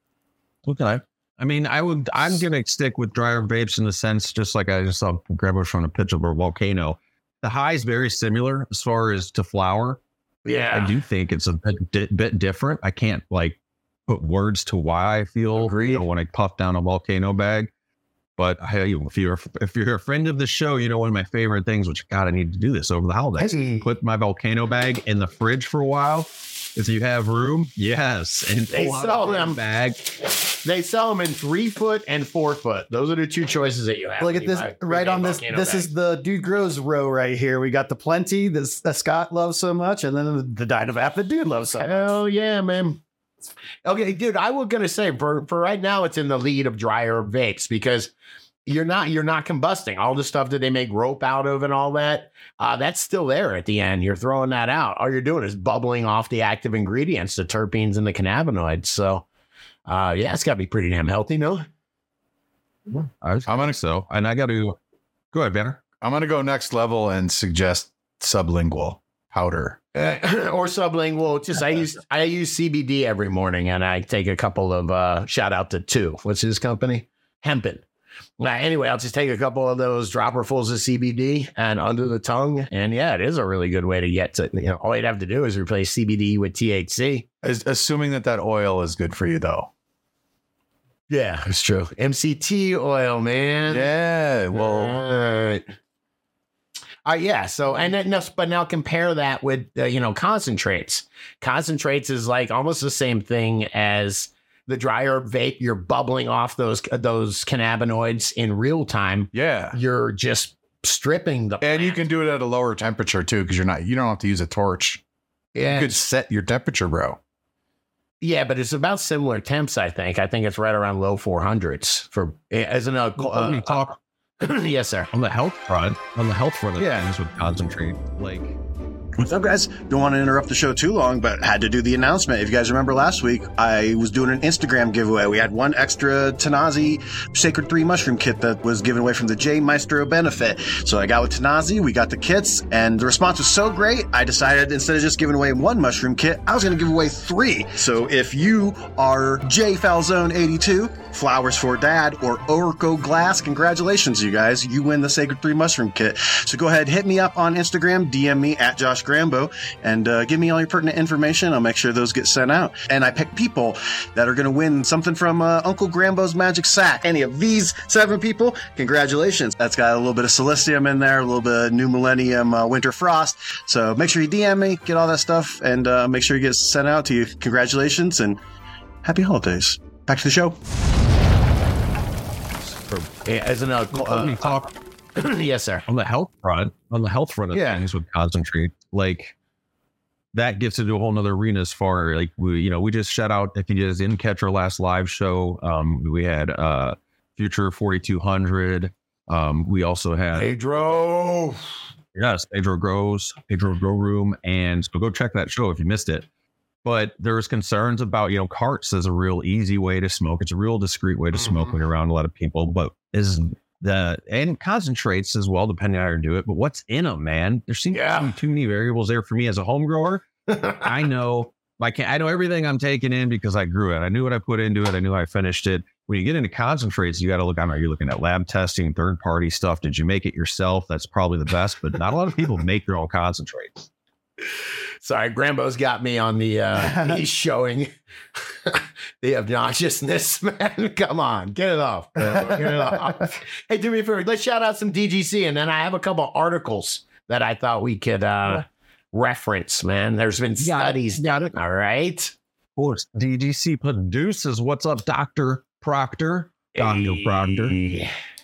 Okay. I mean, I would. I'm gonna stick with drier vapes in the sense, just like I just saw Grandpa from a pitch of a volcano. The high is very similar as far as to flour. Yeah, I do think it's a bit, di- bit different. I can't like put words to why I feel Agreed. you know, when I puff down a volcano bag. But hey, if you're if you're a friend of the show, you know one of my favorite things, which God, I need to do this over the holidays. Put my volcano bag in the fridge for a while. If you have room, yes, and They pull out a sell big them. bag. They sell them in three foot and four foot. Those are the two choices that you have. Look at this right on this. This is the dude grows row right here. We got the plenty that that Scott loves so much, and then the Dynavap that dude loves so much. hell Oh, yeah, man. Okay, dude, I was gonna say for for right now, it's in the lead of drier vapes because you're not you're not combusting all the stuff that they make rope out of and all that. Uh, that's still there at the end. You're throwing that out. All you're doing is bubbling off the active ingredients, the terpenes and the cannabinoids. So, uh, yeah, it's got to be pretty damn healthy, no? I was, I'm gonna so, and I got to go ahead, Banner. I'm gonna go next level and suggest sublingual powder. Uh, or sublingual. Just I use I use CBD every morning, and I take a couple of uh, shout out to two. What's his company? Hempen. Uh, anyway, I'll just take a couple of those dropperfuls of CBD and under the tongue, and yeah, it is a really good way to get to. You know, all you'd have to do is replace CBD with THC. As, assuming that that oil is good for you, though. Yeah, it's true. MCT oil, man. Yeah. Mm-hmm. Well, Right. Uh, yeah. So, and then, no, but now compare that with, uh, you know, concentrates. Concentrates is like almost the same thing as the dryer vape. You're bubbling off those, uh, those cannabinoids in real time. yeah. You're just stripping the, And you can do it at a lower temperature too, because you're not. You don't have to use a torch. yeah, You could set your temperature, bro. yeah, but it's about similar temps. I think, I think it's right around low four hundreds for, as an, uh, Let me talk yes, sir. on the health front, on the health front of Yeah. things with concentrate, like What's up, guys? Don't want to interrupt the show too long, but had to do the announcement. If you guys remember last week, I was doing an Instagram giveaway. We had one extra Tanazi Sacred Three mushroom kit that was given away from the J Maestro benefit. So I got with Tanazi, we got the kits, and the response was so great. I decided instead of just giving away one mushroom kit, I was going to give away three. So if you are J Falzone 82, Flowers for Dad, or Orco Glass, congratulations, you guys. You win the Sacred Three mushroom kit. So go ahead, hit me up on Instagram, DM me at Josh Grambo, and uh, give me all your pertinent information. I'll make sure those get sent out. And I pick people that are going to win something from uh, Uncle Grambo's Magic Sack. Any of these seven people, congratulations. That's got a little bit of Celestium in there, a little bit of New Millennium uh, Winter Frost. So make sure you DM me, get all that stuff, and uh, make sure it gets sent out to you. Congratulations and happy holidays. Back to the show. Yeah, as an uh, co- Let me uh, talk yes, sir. on the health front, on the health front of Yeah. things with concentrate, like that gets into a whole nother arena as far like we, you know, we just shut out, if you guys didn't catch our last live show, um, we had uh Future 4200. Um, we also had Pedro. Yes, Pedro Grows, Pedro Grow Room, and so go check that show if you missed it. But there's concerns about you know carts is a real easy way to smoke. It's a real discreet way to smoke Mhm. when you're around a lot of people. But is the and concentrates as well, depending on how you do it. But what's in them, man? There seems Yeah. to be too many variables there for me as a home grower. I know I can I know everything I'm taking in because I grew it. I knew what I put into it. I knew how I finished it. When you get into concentrates, you got to look. I know you're looking at lab testing, third party stuff. Did you make it yourself? That's probably the best, but not a lot of people make their own concentrates. Sorry, Grambo's got me on the. uh He's showing the obnoxiousness, man. Come on, get it off. Grambo, Get it off. hey, do me a favor. Let's shout out some DGC, and then I have a couple articles that I thought we could uh reference. Man, there's been Yeah. studies done. All right. Of course, DGC produces. What's up, Doctor Proctor? Doctor Proctor. Hey.